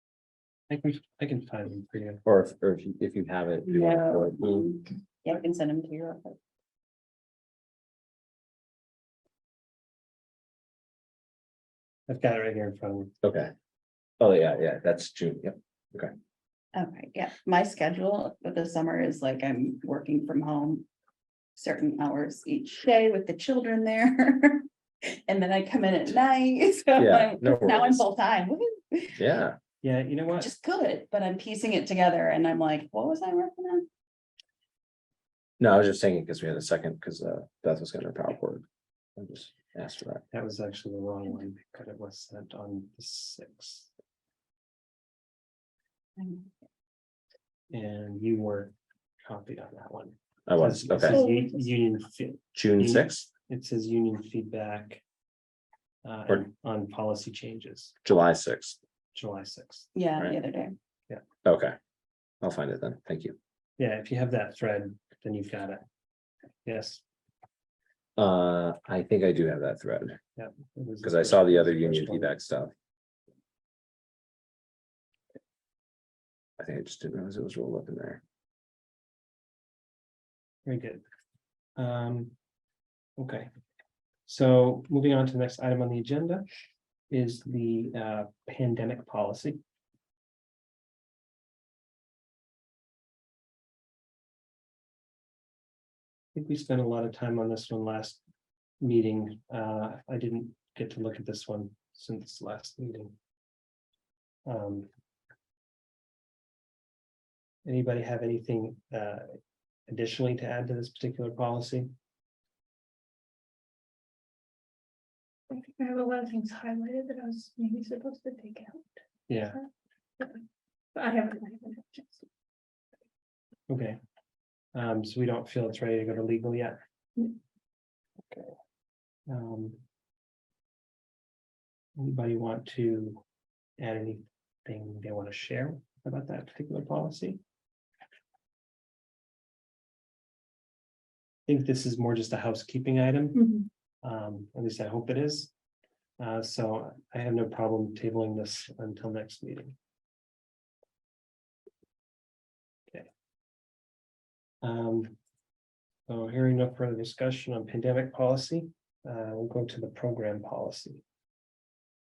I can, I can find them for you. Or if, or if you- if you have it. do you wanna No, forward me? um, Yeah, I can send them to your office. I've got it right here in front of me. Okay. Oh, yeah, yeah, that's June, yep. Okay, yeah, my schedule for the summer is like I'm working from home. Certain hours each day with the children there. And then I come in at night, so Yeah, I'm- no now I'm worries. full time, Yeah, Yeah, you know what? just good, but I'm piecing it together and I'm like, what was I working on? no, I was just saying because we had a second, because uh Beth was gonna PowerPoint. I just asked for that. That was actually the wrong one, because it was sent on the sixth, I'm- and you were copied on that one. I was, It okay, says u- Union, fe- June sixth, it says union feedback. Uh, Or- and on policy changes, July sixth, July sixth. Yeah, Right. the other day. okay. I'll find it then, thank you. Yeah, if you have that thread, then you've got it. Yes. Uh, I think I do have that thread, it was because I saw the other first union one. feedback stuff. I think I just didn't realize it was rolled up in there. Very good. Um, okay. So moving on to the next item on the agenda is the uh, pandemic policy. I think we spent a lot of time on this one last meeting. Uh, I didn't get to look at this one since last meeting. Um. Anybody have anything uh additionally to add to this particular policy? I think I have a lot of things highlighted that I was maybe supposed to take out. Yeah, But I haven't. I haven't had a chance. okay. Um, so we don't feel it's ready to go to legal yet? No. Okay. Um. Anybody want to add anything they want to share about that particular policy? I Think this is more just a housekeeping item. Mhm. Um, at least I hope it is. Uh, so I have no problem tabling this until next meeting. Okay. Um. So hearing no further discussion on pandemic policy, uh, we'll go to the program policy.